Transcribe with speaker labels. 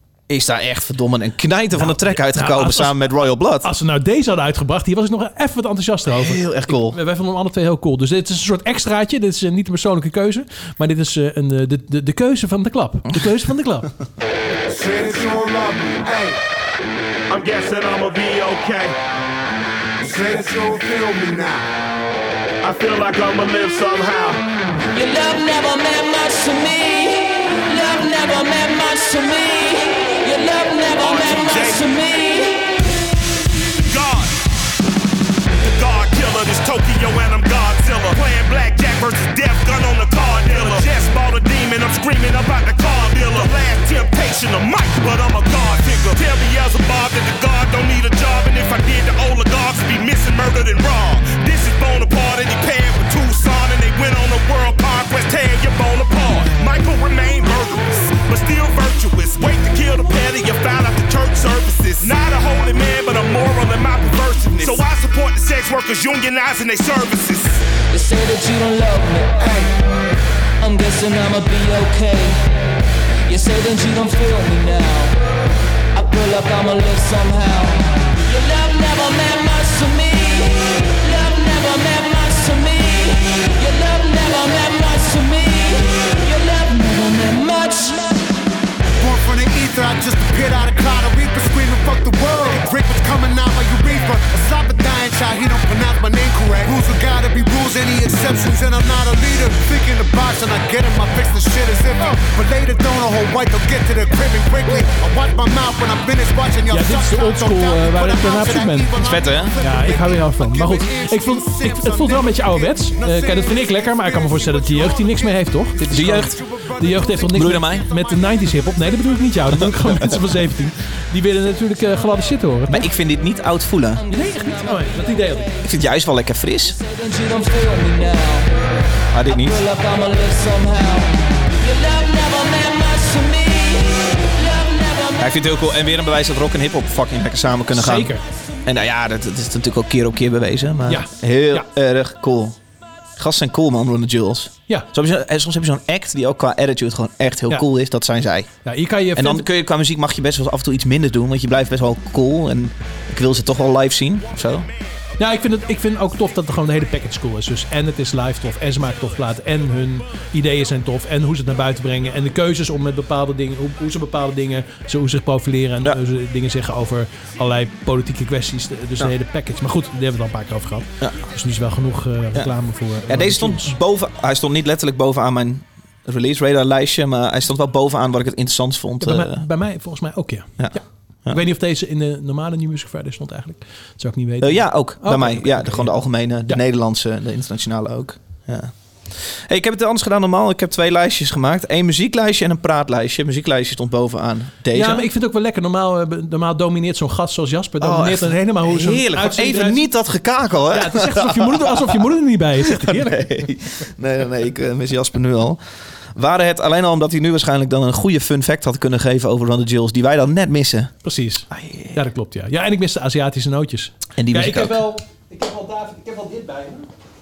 Speaker 1: is daar echt verdomme een knijter van de trek uitgekomen
Speaker 2: nou, als-
Speaker 1: samen met Royal Blood.
Speaker 2: Als ze nou deze hadden uitgebracht, hier was ik nog even wat enthousiaster over.
Speaker 1: Heel erg cool.
Speaker 2: Wij wij vonden hem alle twee heel cool. Dus dit is een soort extraatje. Dit is eh, niet een persoonlijke keuze. Maar dit is eh, een, eh, de, de, de keuze van de klap. De keuze van de klap.
Speaker 3: Said if you don't love me, hey.
Speaker 4: I'm guessing I'ma be okay.
Speaker 3: Said if you don't feel me now.
Speaker 4: I feel like I'ma live somehow.
Speaker 5: Your love never meant much to me. Love never meant much to me. Your love never meant much to me.
Speaker 4: God. The God killer, this Tokyo and I'm Godzilla. Playing blackjack versus death gun on the card dealer. Just bought a demon, I'm screaming about the car dealer. Last temptation of Mike, but I'm a God figure. Tell Beelzebub that the God don't need a job, and if I did, the oligarchs be missing, murdered, and robbed. This is Bonaparte, and he paired with Tucson, and they went on a world conquest, tear your Bonaparte. Michael remained murderous, but still virtuous. Wait to kill the petty, you found out the church services. Not a holy man, but a moral in my perversiveness. So I support the sex workers unionizing their services.
Speaker 5: They say that you don't love me. Hey, I'm guessing I'ma be okay. You say that you don't feel me now. I feel like I'ma live somehow. Your love never meant much to me. Love never meant much to me. Your love never meant much to me. Your love never meant much.
Speaker 3: Born from the ether, I just appeared out of cloud. A reaper screaming, fuck the world. Rick was coming out my urethra. A slap a dying child, he don't pronounce my name correct. Rules are gotta be rules, any exceptions, and I'm not a leader. Think in the box and I get him, I fix the shit as if. But later, don't a whole white, they'll get to the crib and quickly. I watch my mouth when I'm finished watching y'all
Speaker 2: Ja, dit is de
Speaker 3: suck.
Speaker 2: oldschool,
Speaker 3: Don't doubt
Speaker 2: eh,
Speaker 3: me,
Speaker 2: waar
Speaker 3: put
Speaker 2: ik
Speaker 3: a
Speaker 2: dan
Speaker 3: mouse
Speaker 2: naartoe
Speaker 3: in that
Speaker 2: ben.
Speaker 3: evil
Speaker 2: Het
Speaker 6: is vet, hè?
Speaker 3: mouth.
Speaker 2: Ja, ik hou er heel van. Maar goed, ik vond, ik, het voelt wel een beetje ouderwets. Eh, kijk, dat vind ik lekker, maar ik kan me voorstellen dat de jeugd hier niks mee heeft, toch? Dit is
Speaker 1: De
Speaker 2: gewoon-
Speaker 1: jeugd?
Speaker 2: De jeugd heeft toch niks
Speaker 1: Bedoel je
Speaker 2: met,
Speaker 1: dan
Speaker 2: met de 90s hip-hop? Nee, dat bedoel ik niet jou. Dat bedoel ik gewoon mensen van 17. Die willen natuurlijk eh, gladde shit horen.
Speaker 1: Maar ik vind dit niet oud voelen.
Speaker 2: Nee, echt niet. Oh, nee, dat idee had ik.
Speaker 1: Ik vind het juist wel lekker fris.
Speaker 5: That you don't feel me now.
Speaker 1: Maar dit niet.
Speaker 5: Feel like I'ma live somehow. Your love never meant much to me. Love never meant
Speaker 1: Ja, ik vind het heel cool. En weer een bewijs dat rock en hip-hop fucking lekker samen kunnen gaan.
Speaker 2: Zeker.
Speaker 1: En nou ja, dat, dat is natuurlijk al keer op keer bewezen. Maar
Speaker 2: Ja.
Speaker 1: heel
Speaker 2: Ja.
Speaker 1: erg cool. Gasten zijn cool, man, Ron de Jules.
Speaker 2: Ja.
Speaker 1: Soms heb, je, en soms heb je zo'n act die ook qua attitude gewoon echt heel
Speaker 2: Ja.
Speaker 1: cool is. Dat zijn zij.
Speaker 2: ja, nou, hier kan je
Speaker 1: En dan kun je, qua muziek mag je best wel af en toe iets minder doen. Want je blijft best wel cool. En ik wil ze toch wel live zien. Of zo.
Speaker 2: Nou, ik vind, het, ik vind ook tof dat er gewoon de hele package cool is. Dus en het is live tof, en ze maken tof platen, en hun ideeën zijn tof, en hoe ze het naar buiten brengen, en de keuzes om met bepaalde dingen, hoe, hoe ze bepaalde dingen, zo, hoe ze zich profileren, en
Speaker 1: Ja.
Speaker 2: hoe ze dingen zeggen over allerlei politieke kwesties. De- Dus
Speaker 1: Ja.
Speaker 2: de hele package. Maar goed, daar hebben we het al een paar keer over gehad.
Speaker 1: Ja.
Speaker 2: Dus nu is wel genoeg eh, reclame voor.
Speaker 1: Ja, deze stond boven. Hij stond niet letterlijk bovenaan mijn release radar lijstje. Maar hij stond wel bovenaan wat ik het interessant vond.
Speaker 2: Bij,
Speaker 1: eh,
Speaker 2: mij, bij mij volgens mij ook, ja.
Speaker 1: ja.
Speaker 2: Ik weet niet of deze in de normale New Music Friday stond eigenlijk. Dat zou ik niet weten.
Speaker 1: Eh, ja, ook. bij
Speaker 2: oké,
Speaker 1: mij.
Speaker 2: oké,
Speaker 1: ja,
Speaker 2: oké,
Speaker 1: de, gewoon de
Speaker 2: ja.
Speaker 1: algemene, de
Speaker 2: Ja.
Speaker 1: Nederlandse, de internationale ook. Ja. Hey, ik heb het anders gedaan dan normaal. Ik heb twee lijstjes gemaakt. Eén muzieklijstje en een praatlijstje. muzieklijstje stond bovenaan. Deze.
Speaker 2: Ja, maar ik vind het ook wel lekker. Normaal, eh, normaal domineert zo'n gast zoals Jasper.
Speaker 1: Oh,
Speaker 2: Domineert
Speaker 1: echt
Speaker 2: dan helemaal hoe zo'n
Speaker 1: Heerlijk.
Speaker 2: uitzending
Speaker 1: Even
Speaker 2: eruit ziet.
Speaker 1: niet dat gekakel, hè?
Speaker 2: Ja, het is echt alsof je moeder, alsof je moeder er niet bij is. Echt heerlijk.
Speaker 1: Nee, nee, nee, nee, ik eh, mis Jasper nu al. Waren het alleen al omdat hij nu waarschijnlijk dan een goede fun fact had kunnen geven over Run the Jills, die wij dan net missen.
Speaker 2: Precies. Ja, dat klopt, ja. Ja, en ik mis de Aziatische nootjes.
Speaker 1: En Ah, die
Speaker 2: ja,
Speaker 1: mis ik,
Speaker 2: ik heb
Speaker 1: ook.
Speaker 2: wel... Ik heb wel David, ik heb wel dit bij me.